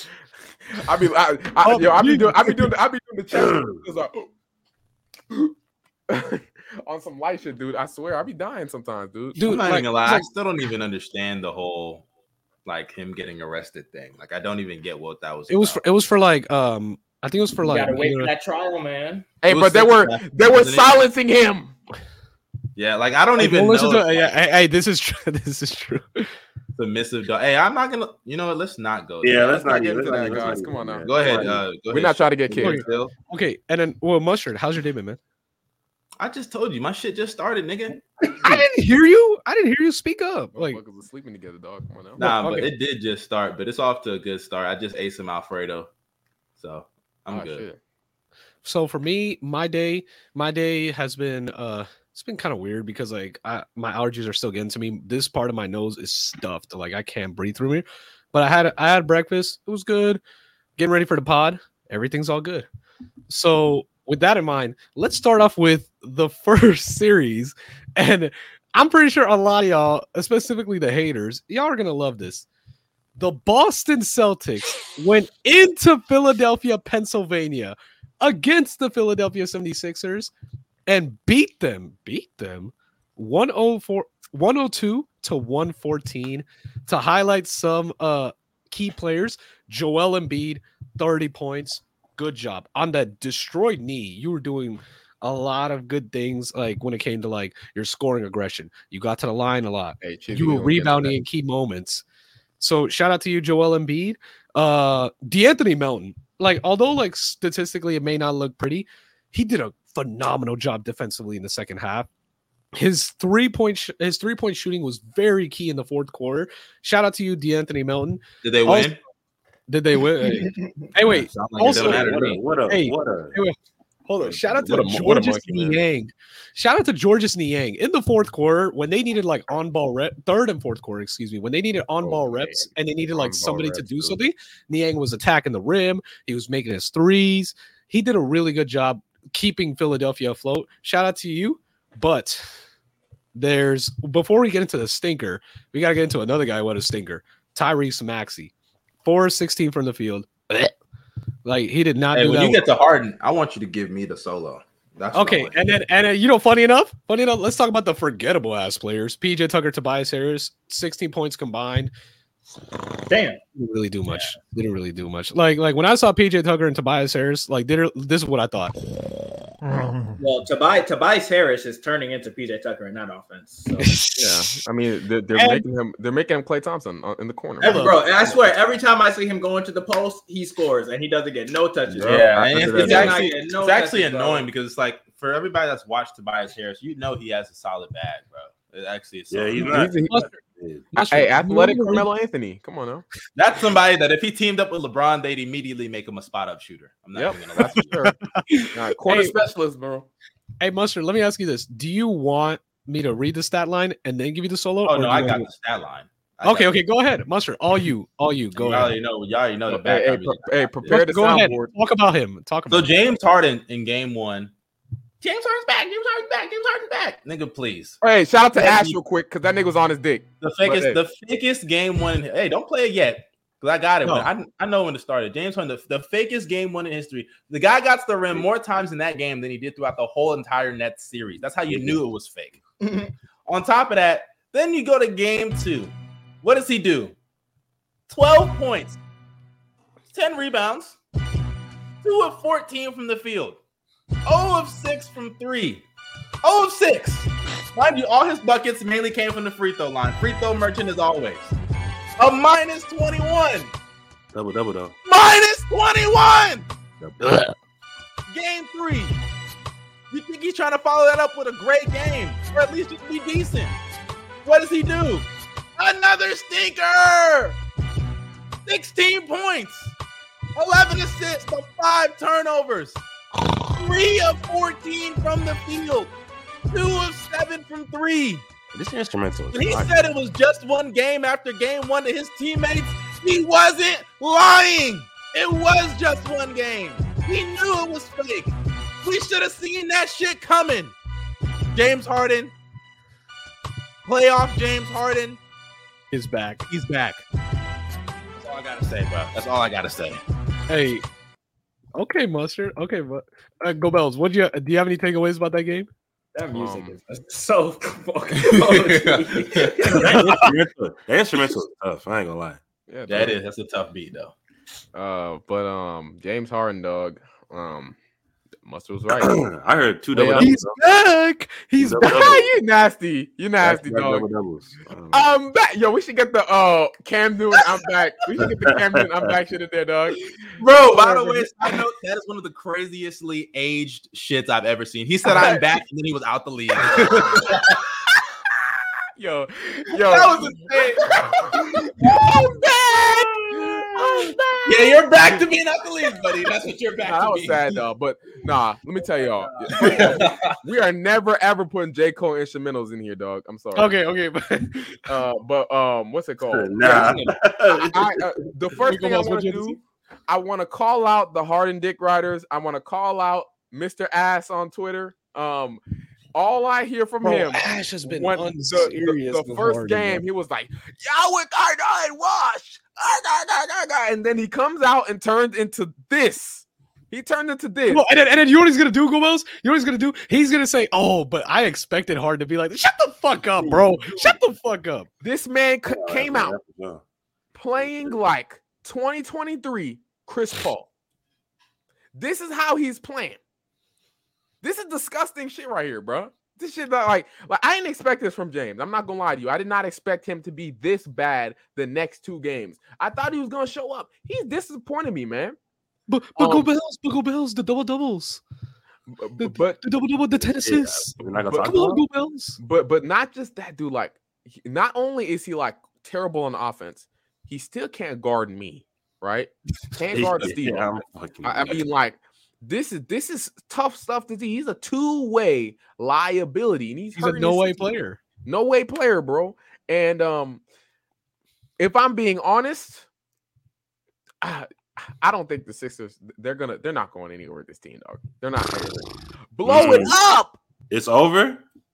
I be, I, I, Oh, yo, I be Jesus. doing, I be doing, I be doing the chest it's like, uh, on some light shit, dude. I swear, I be dying sometimes, dude. Dude, I'm not like- even gonna lie; I like- still don't even understand the whole like him getting arrested thing. Like, I don't even get what that was. It was for, about. it was for like um I think it was for You like gotta wait you for know- that trial, man. Hey, It but was they such a were, fact, they were wasn't it? silencing him. Yeah, like I don't Like, even don't know. listen to if, yeah, like, hey, hey, this is true. This is true. submissive. Dog. Hey, I'm not gonna. You know what? Let's not go. Yeah, there. let's not get get into let's not that, get guys. into Come on that. now. Go ahead. Come on. Uh, go We're ahead, not trying to get Shaq. kicked. Phil. Okay, and then well, mustard. How's your day been, man? I just told you my shit just started, nigga. I didn't hear you. I didn't hear you speak up. Like Motherfuckers are sleeping together, dog. Come on now. Nah, okay. but it did just start, but it's off to a good start. I just ate some Alfredo, so I'm Oh, Ah, good. shit. so for me, my day, my day has been uh it's been kind of weird because like I, my allergies are still getting to me. This part of my nose is stuffed. Like I can't breathe through here. But I had I had breakfast. It was good. Getting ready for the pod. Everything's all good. So with that in mind, let's start off with the first series. And I'm pretty sure a lot of y'all, specifically the haters, y'all are gonna love this. The Boston Celtics went into Philadelphia, Pennsylvania against the Philadelphia 76ers and beat them, beat them 104 102 to 114 to highlight some uh key players. Joel Embiid 30 points. Good job. On that destroyed knee, you were doing a lot of good things like when it came to like your scoring aggression. You got to the line a lot Hey, Chizzy, you we gonna get were into that. rebounding in key moments. So shout out to you, Joel Embiid. Uh DeAnthony Melton. Like, although like statistically it may not look pretty, he did a phenomenal job defensively in the second half. His three point sh- his three point shooting was very key in the fourth quarter. Shout out to you, DeAnthony Melton. Did they Also- win? Did they win? anyway, Sound like it Also- doesn't matter to what a me. what a, Hey. what a Hold on. Shout out to What a mo- what a Georges monkey, man. Niang. Shout out to Georges Niang. In the fourth quarter, when they needed like on ball rep, third and fourth quarter, excuse me, when they needed on ball Oh, reps and they needed On-ball like somebody to reps, do dude. something, Niang was attacking the rim. He was making his threes. He did a really good job keeping Philadelphia afloat. Shout out to you. But there's before we get into the stinker, we got to get into another guy with a stinker Tyrese Maxey. 4 of 16 from the field. Blech. Like he did not Hey, do when that. you get to Harden, I want you to give me the solo. That's what I Okay, want. and then and uh, you know, funny enough, funny enough, let's talk about the forgettable ass players. PJ Tucker, Tobias Harris, sixteen points combined. Damn. Didn't really do much. Didn't really do much. Like like when I saw PJ Tucker and Tobias Harris, like did this is what I thought. Well, Tobias, Tobias Harris is turning into PJ Tucker in that offense. So. Yeah, I mean they're, they're And- making him they're making him Clay Thompson on- in the corner. Every- bro, I swear, every time I see him going to the post, he scores and he doesn't get no touches. Yeah, bro. and I it's, said it's that. actually, Yeah, it's no actually touches, bro. annoying because it's like for everybody that's watched Tobias Harris, you know he has a solid bag, bro. It actually is. Yeah, solid. he's He's- not. he- hey, athletic Carmelo Anthony. Come on now. That's somebody that if he teamed up with LeBron, they'd immediately make him a spot up shooter. I'm not Yep, even gonna lie. that's for sure. Nah, corner Hey. specialist, bro. Hey Mustard, let me ask you this: Do you want me to read the stat line and then give you the solo? Oh or do no, you I want got me- the stat line. I got Okay, it. okay, go ahead, Mustard. All you, all you, go y'all ahead. already know. Y'all already know the hey, hey, background. pre- music. hey, prepare the Go ahead. soundboard. Talk about him. Talk So about. him. James Harden in game one. James Harden's back. James Harden's back. James Harden's back. Nigga, please. Hey, shout out to Yeah, Ash he- real quick because that nigga was on his dick. The fakest, hey. the fakest game one. In, hey, don't play it yet because I got it. No. I, I know when it started. James Harden, the, the fakest game one in history. The guy got to the rim more times in that game than he did throughout the whole entire net series. That's how you knew it was fake. On top of that, then you go to game two. What does he do? Twelve points, ten rebounds, two of fourteen from the field, zero of six from three, zero of six. Mind you, all his buckets mainly came from the free throw line. Free throw merchant as always. A minus 21. Double double though. Minus 21! Double. Game three. You think he's trying to follow that up with a great game, or at least just be decent? What does he do? Another stinker! 16 points, 11 assists, but five turnovers, three of 14 from the field, two of seven from three. This instrumental. When he said it was just one game after game one to his teammates, he wasn't lying. It was just one game. He knew it was fake. We should have seen that shit coming. James Harden, playoff James Harden, He's back. he's back. That's all I gotta say, bro. That's all I gotta say. Hey. Okay, mustard. Okay, but uh, Go Bells. What do you do? You have any takeaways about that game? That music Um, is so fucking OG. that instrumental, that instrumental is tough. I ain't gonna lie. Yeah, That bro. is that's a tough beat though. Uh, but um, James Harden, dog. Um, Mustard was right. I heard two double Yeah. doubles. He's back. He's Double, back. double. you nasty. You nasty Back-to-back dog. Ah, Double doubles. Um, I'm back. Yo, we should get the uh Cam Newton. I'm back. We should get the Cam Newton. I'm back shit in there, dog. Bro, by the way, I know that is one of the craziestly aged shits I've ever seen. He said I'm back, and then he was out the league. Yo, yo. That was insane. I'm back. Yeah, you're back to being out the league, buddy. That's what you're back Nah, that to was being. sad though, but nah. Let me tell y'all, we are never ever putting J Cole instrumentals in here, dog. I'm sorry. Okay, okay, but Uh, but um, what's it called? nah. I, uh, the first Rico thing I Wells, want what'd to you have to do, I want to call out the Harden Dick Riders. I want to call out Mr. Ass on Twitter. Um, all I hear from him Ash has when the, the, the first game, he was like, "Y'all with Harden wash," Ah, da, da, da, da," and then he comes out and turns into this. He turned into this. and, then, and then you know what he's gonna do, Gomez? You know what he's gonna do? He's gonna say, "Oh, but I expected Harden to be like, shut the fuck up, bro. Shut the fuck up." This man c- came out Yeah. playing like 2023 Chris Paul. This is how he's playing. This is disgusting shit right here, bro. This shit not like like I didn't expect this from James. I'm not gonna lie to you. I did not expect him to be this bad the next two games. I thought he was gonna show up. He's disappointed me, man. But but Um, Go Bells, but Go Bells, the double doubles, B- Uh, b- The- But the double double, the ten Yeah, assists. We're not But- gonna talk Come on, about it. Go Bells. but but not just that, dude. Like he- not only is he like terrible on offense, he still can't guard me. right? Can't guard Steve. Yeah, I'm fucking. I, I mean, like this is this is tough stuff to do. He's a two way liability, and he's, He's a hurting no his way team. player. no way player, bro. And um, if I'm being honest, I, I don't think the Sixers they're gonna they're not going anywhere with this team, dog. They're not. gonna do it. Blow it Mm. up. it's over.